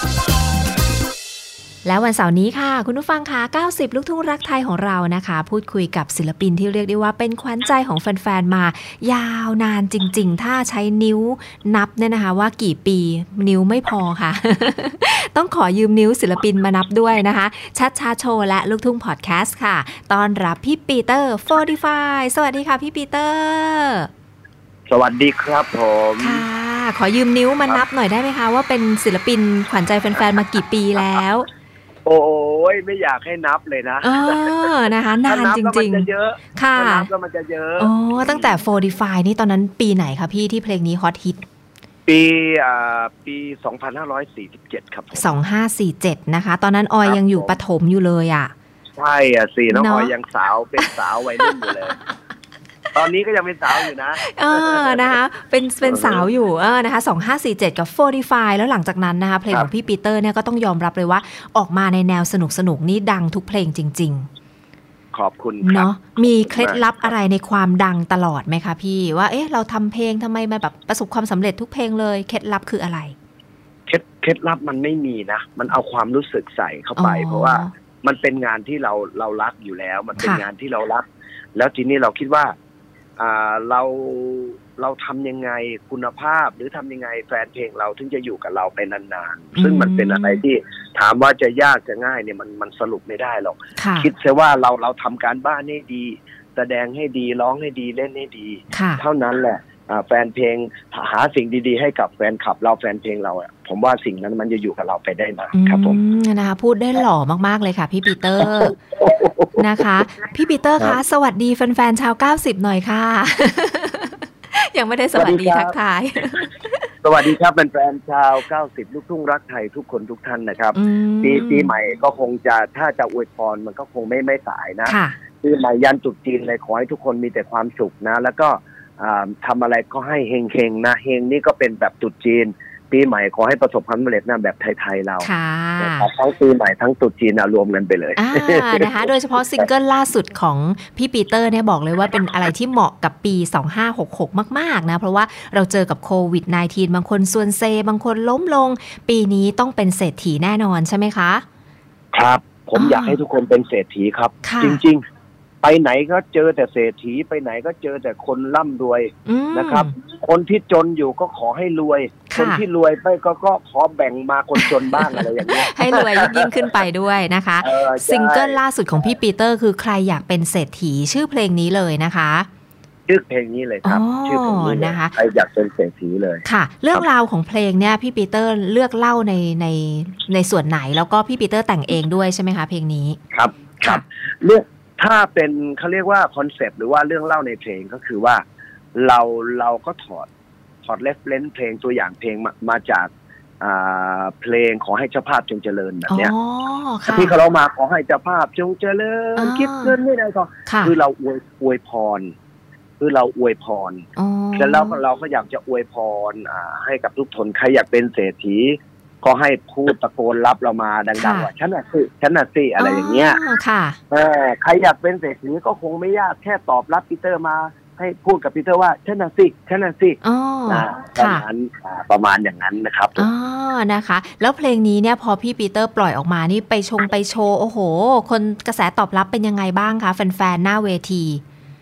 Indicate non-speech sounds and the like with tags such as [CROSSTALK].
แล้ววันเสาร์นี้ค่ะ คุณผู้ฟังคะ90 ลูกทุ่งรักไทยของเรานะคะ พูดคุยกับศิลปินที่เรียกได้ว่าเป็นขวัญใจของแฟนๆ มา ยาวนานจริง ๆ ถ้าใช้นิ้วนับเนี่ยนะคะ ว่ากี่ปีนิ้วไม่พอค่ะ [LAUGHS] ต้องขอยืมนิ้วศิลปินมานับด้วยนะคะ ชัดชาโชว์และลูกทุ่งพอดแคสต์ค่ะต้อนรับพี่ปีเตอร์45สวัสดีค่ะพี่ปีเตอร์ สวัสดีครับผม ค่ะ ขอยืมนิ้วมานับหน่อยได้ไหมคะว่าเป็นศิลปินขวัญใจแฟนๆ มากี่ปีแล้ว โอ้ยไม่อยากให้นับเลยนะ เออนะคะ นา ถ้านนั จ แล้วมั ริง จะเยอะ ๆ ค่ะ ถ้านับแล้วมันจะเยอะ โอ้ตั้งแต่ 45 นี่ตอนนั้นปีไหนคะพี่ที่เพลงนี้ฮอตฮิต ปีอ่าปี 2547 ครับผม 2547 นะคะ ตอนนั้นออย ครับ ยังอยู่ ผม ปฐมอยู่เลยอ่ะ ใช่อ่ะสิน้อง เน อ อะ อยยังสาวเป็นสาววัยรุ่น [LAUGHS] อยู่เลย ตอนนี้ก็ยังเป็นสาวอยู่นะ เออนะคะ เป็นเป็นสาวอยู่เออนะคะ2547 กับ 45 แล้วหลังจากนั้นนะคะ เพลง ครั ข บ องพี่ปีเตอร์เนี่ยก็ต้องยอมรับเลยว่า ออกมาในแนวสนุกสนุกๆนี่ดังทุกเพลงจริง ขอบคุณ ๆ ครับ เนาะมีเคล็ดลับอะไรในความดังตลอดไหมคะพี่ว่าเอ๊ะเราทำเพลงทำไมมันแบบประสบความสำเร็จทุกเพลงเลยเคล็ดลับคืออะไร เคล็ดเคล็ดลับมันไม่มีนะ มันเอาความรู้สึกใส่เข้าไป เพราะว่ามันเป็นงานที่เราเรารักอยู่แล้ว มันเป็น ค่ะ งานที่เรารัก แล้วทีนี้เราคิดว่า อ่าเราเราทำยังไงคุณภาพ หรือทำยังไงแฟนเพลงเราถึงจะอยู่กับเราไปนานๆ ซึ่งมันเป็นอะไรที่ถามว่าจะยากจะง่ายเนี่ยมันมันสรุปไม่ได้หรอก ค่ะ คิดซะว่าเราเราทำการบ้านให้ดี แสดงให้ดีร้องให้ดีเล่นให้ดี ค่ะ เท่านั้นแหละอ่าแฟนเพลงหาสิ่งดีๆ ให้กับแฟนคลับเราแฟนเพลงเราอะผมว่าสิ่งนั้นมันจะอยู่กับเราไปได้นานครับผม อืนะคะพูดได้หล่อมากๆเลยค่ะ พี่ปีเตอร์ นะคะ พี่ปีเตอร์ คคะรับ สวัสดีแฟนๆชาว 90 หน่อยค่ะ [LAUGHS] ยังไม่ได้สวัสดี สวัสดีครับ ทักทาย สวัสดีครับแฟนๆชาว 90 ลูกทุ่งรักไทยทุกคนทุกท่านนะครับ อืม ปีปีใหม่ก็คงจะถ้าจะอวยพรมันก็คงไม่ไม่สายนะ ค่ะ ปีใหม่ยันจุดจีนเลยขอให้ทุกคนมีแต่ความสุขนะ แล้วก็อ่าทำาอะไรก็ให้เฮงๆนะเฮงนี่ก็เป็นแบบจุดจีน ปีใหม่ขอให้ประสบความสำเร็จนะแบบไทยๆเรา ค่ะ นะครับทั้งปีใหม่ทั้งตรุดจีนนะรวมกันไปเลย อ่านะคะ โดยเฉพาะซิงเกิลล่าสุดของพี่ปีเตอร์เนี่ยบอกเลยว่าเป็นอะไรที่เหมาะกับปี 2566 มากๆนะ เพราะว่าเราเจอกับโควิด -19 บางคนส่วนเซ บางคนล้มลง ปีนี้ต้องเป็นเศรษฐีแน่นอนใช่ไหมคะ ครับ ผม อ่า อยากให้ทุกคนเป็นเศรษฐีครับ ค่ะ จริงๆ ไปไหนก็เจอแต่เศรษฐีไปไหนก็เจอแต่คนร่ำรวย อืม นะครับ คนที่จนอยู่ก็ขอให้รวย ค่ะ คนที่รวยไปก็ก็ขอแบ่งมาคนจนบ้าง [LAUGHS] อะไรอย่างเงี้ย ให้รวยยิ่งยิ่งขึ้นไปด้วยนะคะ เออใช่ ซิงเกิลล่าสุดของพี่ปีเตอร์คือใครอยากเป็นเศรษฐีชื่อเพลงนี้เลยนะคะ ชื่อเพลงนี้เลยครับ อ๋อ ชื่อเพลงนี้เลย นะคะ ใครอยากเป็นเศรษฐีเลย ค่ะ เรื่องราวของเพลงเนี่ยพี่ปีเตอร์เลือกเล่าในในในส่วนไหนแล้วก็พี่ปีเตอร์แต่งเองด้วยใช่ไหมคะเพลงนี้ ครับ ค่ะ เรื่องถ้าเป็นเขาเรียกว่าคอนเซปต์หรือว่าเรื่องเล่าในเพลงก็คือว่าเราเราก็ถอดถอดเลฟเลนเพลงตัวอย่างเพลงมามาจากอ่าเพลงขอให้เจ้าภาพจงเจริญแบบ อ๋อ เนี้ย ค่ะ ที่เขาร้องมาขอให้เจ้าภาพจงเจริญ อ่า คิดเงินไม่ได้ก็ ค่ะ คือเราอวยอวยพร คือเราอวยพร อ๋อ แล้วเราก็เราก็อยากจะอวยพรอ่าให้กับทุกคนใครอยากเป็นเศรษฐี ก็ให้พูดตะโกนรับเรามาดังๆว่าฉันน่ะสิฉันน่ะสิอะไรอย่างเงี้ย ค่ะ เออใครอยากเป็นเศรษฐีก็คงไม่ยากแค่ตอบรับปีเตอร์มา ให้พูดกับปีเตอร์ว่าชนะสิชนะสิ อ๋อ อ่าประ ค่ะ มาณอ่าประมาณอย่างนั้นนะครับ อ๋อนะคะ แล้วเพลงนี้เนี่ยพอพี่ปีเตอร์ปล่อยออกมานี่ไปชงไปโชว์โอ้โห คนกระแสตอบรับเป็นยังไงบ้างคะแฟนๆหน้าเวที